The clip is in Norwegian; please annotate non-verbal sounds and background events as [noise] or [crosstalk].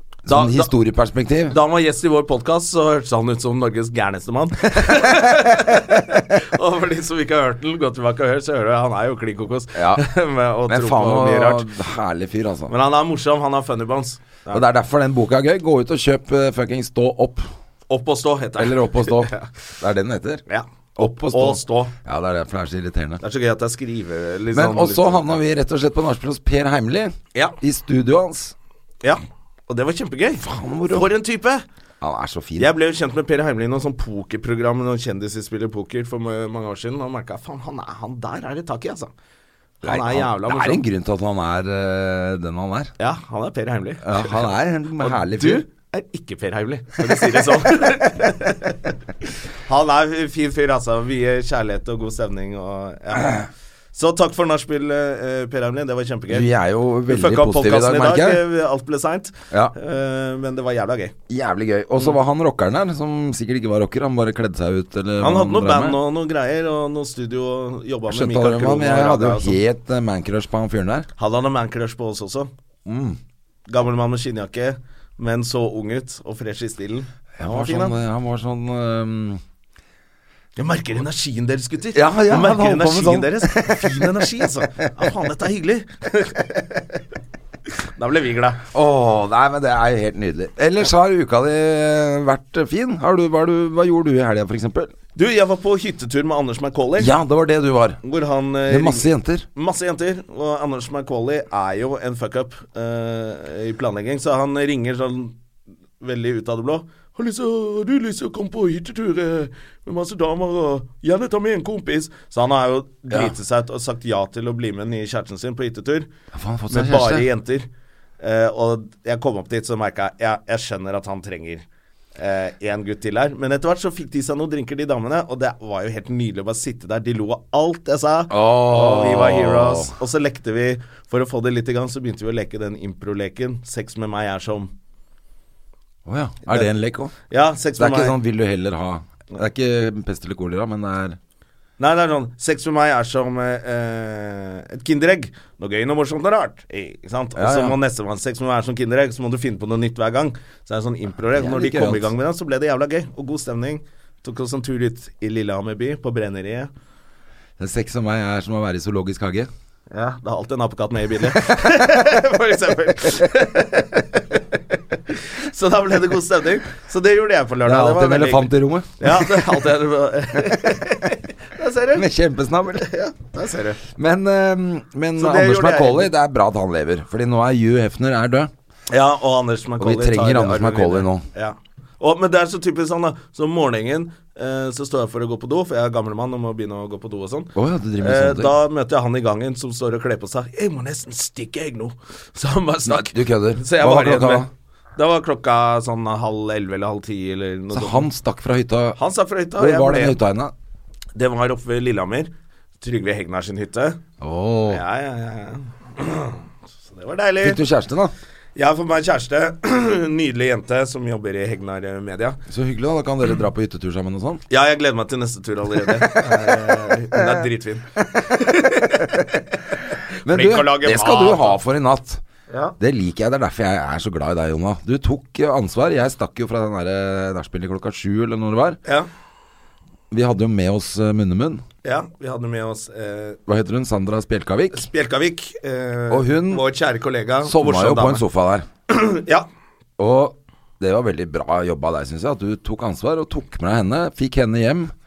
Sånn da- historieperspektiv. Da han var gjest i vår podkast, så hørtes han ut som Norges gærneste [laughs] mann. og for de som ikke har hørt den, gå tilbake og hør, så hører du han er jo klin kokos. Ja. [laughs] med å Men tro faen, på mye rart. og herlig fyr, altså. Men han er morsom, han har funny bones. Og Det er derfor den boka er gøy. Gå ut og kjøp uh, fucking Stå opp. Opp og stå, heter han. Eller Opp og [laughs] stå. Det er det den heter. Ja. Opp og stå. Og stå. Ja, det er derfor det er så irriterende. Det er så gøy at jeg skriver litt Men sånn og så litt- havna vi rett og slett på nachspiel hos Per Heimli. Ja. I studioet hans. ja. Og det var kjempegøy. moro. For en type! Han er så fin. Jeg ble jo kjent med Per Heimli i noe sånn pokerprogram med noen kjendiser spiller poker for ma- mange år siden, og merka faen, han, er- han der er det tak i, altså. Han Nei, er jævla Det er en morsom. grunn til at han er eh, den han er. Ja, han er Per Heimli. Ja, han er en Og herlig du fyr. er ikke Per Heimli, for å si det sånn. [laughs] han er en fin fyr, altså. Mye kjærlighet og god stemning og ja. Så takk for nachspiel, eh, Per Heimli. Det var Du, kjempegøy. jeg er jo Vi veldig fucka opp positiv i dag, podkasten i merker dag. jeg. eh, Alt ble seint. Ja. Eh, men det var jævla gøy. Jævlig gøy. Og så Mm. var han rockeren der, som sikkert ikke var rocker. Han bare kledde seg ut, eller Han hva hadde noe drev band med. og noe greier, og noe studio og jobba med Skjønte aldri hvem Michael han Krohn. var, men jeg og hadde Raga og jo sånn. helt eh, mancrush på han fyren der. Hadde han en mancrush på oss også. Mm. Gammel mann med skinnjakke, men så ung ut og fresh i stilen. Han Han var var fin, sånn, han. eh, han var sånn ehm, Jeg merker energien deres, gutter. Ja, ja, jeg han merker holdt på energien med sånn. deres. Fin energi, altså. Ja, faen, dette er hyggelig. da ble vi glad. Åh, nei, men det er jo helt nydelig. Ellers har uka di vært fin. Har du, hva, har du, hva gjorde du i helga, f.eks.? Du, jeg var på hyttetur med Anders McCauley, Ja, det var det du var. hvor han eh, Det er masse jenter. Masse jenter, og Anders McCauley er jo en fuckup eh, i planlegging, så han ringer sånn veldig ut av det blå. Har, lyst til å- har du lyst til å komme på hyttetur eh, med masse damer og gjerne ta med en kompis? Så han har jo driti seg ut og sagt ja til å bli med den nye kjæresten sin på hyttetur. Ja, faen, han har fått seg Med bare kjæreste. jenter. Eh, og jeg kom opp dit, så merka jeg ja, jeg skjønner at han trenger én gutt til her. Men etter hvert så fikk de seg noen drinker, de damene. Og det var jo helt nydelig å bare sitte der. De lo av alt jeg sa. Åh. Og vi var heroes. Og så lekte vi. For å få det litt i gang, så begynte vi å leke den improleken. Sex med meg er som Å ja. Er det en lek òg? Ja, sex Det er med ikke meg sånn 'vil du heller ha'. Det er ikke pest eller kolera, men det er Nei, det er sånn Sex med meg er som eh, et kinderegg. Noe gøy, noe morsomt, noe rart. Eh, Ikke sant? Og Ja, så ja. må nestemann Sex med meg er som kinderegg, så må du finne på noe nytt hver gang. Så det er en sånn improregg. Ja, Når de like kom godt. i gang med den, så ble det jævla gøy. Og god stemning. Tok oss en tur ut i Lillehammer by, på Brenneriet. det er Sex og meg er som å være i zoologisk hage. Ja, det er alltid en apekatt med i bildet. [laughs] For eksempel. [laughs] så da ble det god stemning. Så det gjorde jeg på Det er lørdag. alltid en veldig elefant i rommet. hyggelig. Ja, det er alltid en [laughs] Der ser du. Med kjempesnabel. Ja, der ser du. Men, ehm, men Så det Anders gjorde jeg. McCauley, det er bra at han lever. Fordi nå er Hugh Hefner er død. Ja, og Anders McCauley. trenger tar Anders arven Macaulay nå. videre. Ja. Og, men det er så typisk sånn, da. Så om morgenen eh, så står jeg for å gå på do, for jeg er gammel mann og må begynne å gå på do og sånn. Å ja, du driver med Eh, sånne ting. da møter jeg han i gangen som står og kler på seg. 'Jeg må nesten stikke, jeg nå.' [laughs] Så han bare stakk. Du kødder. Så jeg Hva var var klokka igjen da? med. Da var klokka sånn halv elleve eller halv ti eller noe Så sånt. han stakk fra hytta. Han sa fra hytta. og Hvor jeg var ble- den hytta henne? Det var oppe ved Lillehammer. Trygve Hegnar sin hytte. Åh. Ja, ja, ja. [clears throat] ja. Så det var deilig. Fikk du kjæreste, da? Jeg har fått meg en kjæreste. [clears throat] Nydelig jente som jobber i Hegnar Media. Så hyggelig, da. Da kan dere dra på hyttetur sammen og sånn. Ja, jeg gleder meg til neste tur [laughs] allerede. Eh, Hun er dritfin. Men du, Flink å lage det skal mat, du da. ha for i natt. Ja. Det liker jeg. Det er derfor jeg er så glad i deg, Jonna. Du tok eh, ansvar. Jeg stakk jo fra den der eh, nachspielet klokka sju, eller når det var. Ja, Vi hadde jo med oss eh, Munnemunn. ja vi hadde med oss eh, Hva heter hun? Sandra Spjelkavik. Spjelkavik. Eh, Og hun vår kjære kollega. Sovna morsom jo på dame. en sofa der. Ja. Og det var veldig bra jobba av deg, syns jeg. At du tok ansvar og tok med deg henne. Fikk henne hjem.